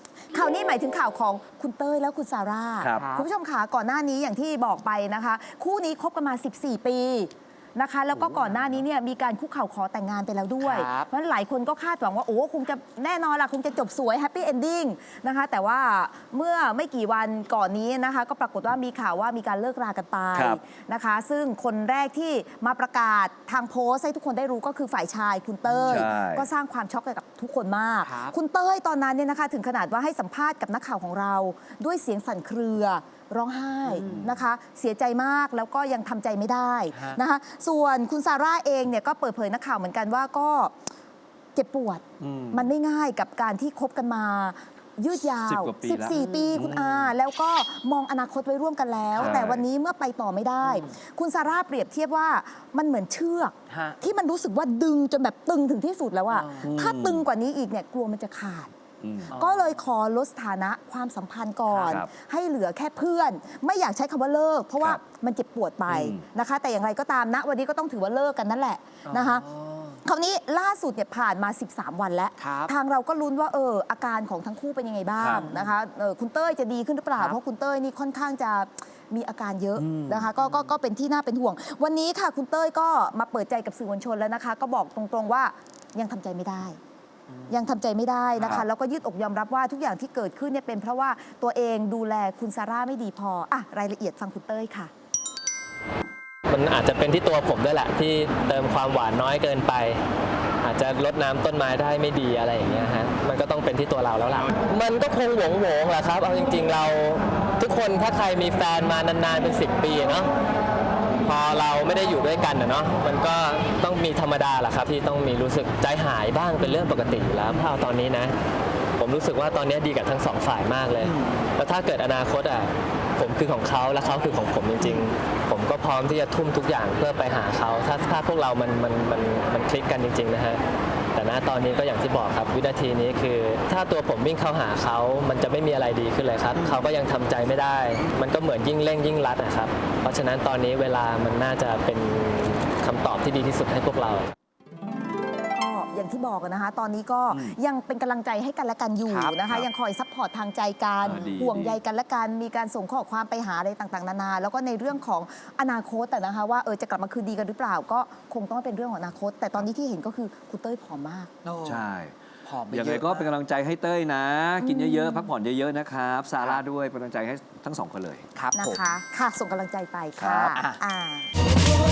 ข่าวนี้หมายถึงข่าวของคุณเต้ยและคุณซาร่าครับ คุณผู้ชมคะก่อนหน้านี้อย่างที่บอกไปนะคะ คู่นี้คบกันมา 14 ปี นะคะ แล้วก็ก่อนหน้านี้เนี่ยมีการคุกเข่าขอแต่งงานไปแล้วด้วย ครับเพราะฉะนั้นหลายคนก็คาดหวังว่า โอ้คงจะแน่นอนล่ะ คงจะจบสวยแฮปปี้เอนดิ้งนะคะ แต่ว่าเมื่อไม่กี่วันก่อนนี้นะคะ ก็ปรากฏว่ามีข่าวว่ามีการเลิกรากันไปครับ นะคะ ซึ่งคนแรกที่มาประกาศทางโพสต์ให้ทุกคนได้รู้ก็คือฝ่ายชายคุณเต้ย ใช่ก็สร้างความช็อกให้กับทุกคนมาก ครับ คุณเต้ยตอนนั้นเนี่ยนะคะ ถึงขนาดว่าให้สัมภาษณ์กับนักข่าวของเรา ด้วยเสียงสั่นเครือร้องไห้นะคะ เสียใจมากแล้วก็ยังทำใจไม่ได้ฮะ นะคะส่วนคุณซาร่าเองเนี่ยก็เปิดเผยนักข่าวเหมือนกันว่าก็เจ็บปวดอืมมันไม่ง่ายกับการที่คบกันมายืดยาสิบวกว่าปีแล้ว14 ปีคุณอา แล้วก็มองอนาคตไว้ร่วมกันแล้วใช่แต่วันนี้เมื่อไปต่อไม่ได้ คุณซาร่าเปรียบเทียบว่ามันเหมือนเชือกฮะที่มันรู้สึกว่าดึงจนแบบตึงถึงที่สุดแล้วอะอืมถ้าตึงกว่านี้อีกเนี่ยกลัวมันจะขาดอืม ก็เลยขอลดสถานะความสัมพันธ์ก่อน ครับให้เหลือแค่เพื่อน ไม่อยากใช้คำว่าเลิก เพราะว่าครับมันเจ็บปวดไปอืม นะคะ แต่อย่างไรก็ตามนะวันนี้ก็ต้องถือว่าเลิกกันนั่นแหละนะคะ อ๋อ คราวนี้ล่าสุดเนี่ยผ่านมา 13 วันแล้ว ครับทางเราก็ลุ้นว่าเอออาการของทั้งคู่เป็นยังไงบ้าครังบนะคะเออคุณเต้ยจะดีขึ้นหรือเปล่า ครับเพราะคุณเต้ยนี่ค่อนข้างจะมีอาการเยอะอืมนะคะก็ก็ก็เป็นที่น่าเป็นห่วง วันนี้ค่ะคุณเต้ยก็มาเปิดใจกับสื่อมวลชนแล้วนะคะ ก็บอกตรงๆว่ายังทำใจไม่ได้ ยังทำใจไม่ได้นะครัคะบ แล้วก็ยืดอกยอมรับว่าทุกอย่างที่เกิดขึ้นเนี่ยเป็นเพราะว่าตัวเองดูแลคุณซาร่าไม่ดีพออะรายละเอียดฟังคุณเต้ยค่ะ มันอาจจะเป็นที่ตัวผมด้วยแหละ ที่เติมความหวานน้อยเกินไป อาจจะลดน้ำต้นไม้ได้ไม่ดีอะไรอย่างเงี้ยฮะมันก็ต้องเป็นที่ตัวเราแล้วล่ะมันก็คงหวงหวงๆแหละครับ เอาจริง ๆ เราทุกคนถ้าใครมีแฟนมานานๆเป็น 10 ปีเนาะ พอเราไม่ได้อยู่ด้วยกันนะเนาะมันก็ต้องมีธรรมดาแหละครับ ที่ต้องมีรู้สึกใจหายบ้างเป็นเรื่องปกติอยู่แล้วถ้าเอาตอนนี้นะ ผมรู้สึกว่าตอนนี้ดีกับทั้งสองฝ่ายมากเลยแล้วถ้าเกิดอนาคตอะผมคือของเขาและเขาคือของผมจริง ๆ ผมก็พร้อมที่จะทุ่มทุกอย่างเพื่อไปหาเขา ถ้าถ้าพวกเรามันมันมันมันคลิกกันจริง ๆ นะฮะ แต่ณตอนนี้ก็อย่างที่บอกครับวินาทีนี้คือ ถ้าตัวผมวิ่งเข้าหาเขา มันจะไม่มีอะไรดีขึ้นเลยครับ เขาก็ยังทำใจไม่ได้ มันก็เหมือนยิ่งเร่งยิ่งรัดนะครับ เพราะฉะนั้นตอนนี้เวลามันน่าจะเป็นคำตอบที่ดีที่สุดให้พวกเรา อย่างที่บอกอะนะคะ ตอนนี้ก็อืมยังเป็นกำลังใจให้กันและกันอยู่ครับนะครัคะบยังคอยซัพพอร์ตทางใจกันอ่าดีห่วงดีใยกันและกันมีการส่งข้อความไปหาอะไรต่างๆ นานา แล้วก็ในเรื่องของอนาคตแต่นะคะว่าเออจะกลับมาคืนดีกันหรือเปล่า ก็คงต้องเป็นเรื่องของอนาคต แต่ตอนนี้ที่เห็นก็คือคุณเต้ยผอมมากโอ้ใช่ผอมไปยังเยไงอะก็เป็นกำลังใจให้เต้ยนะ กินเยอะอืมๆพักผ่อนเยอะๆ นะครับ ซาร่าด้วยเป็นกำลังใจให้ทั้งสองคนเลยครับนะผมคะค่ะส่งกำลังใจไปค่ะครับอ่า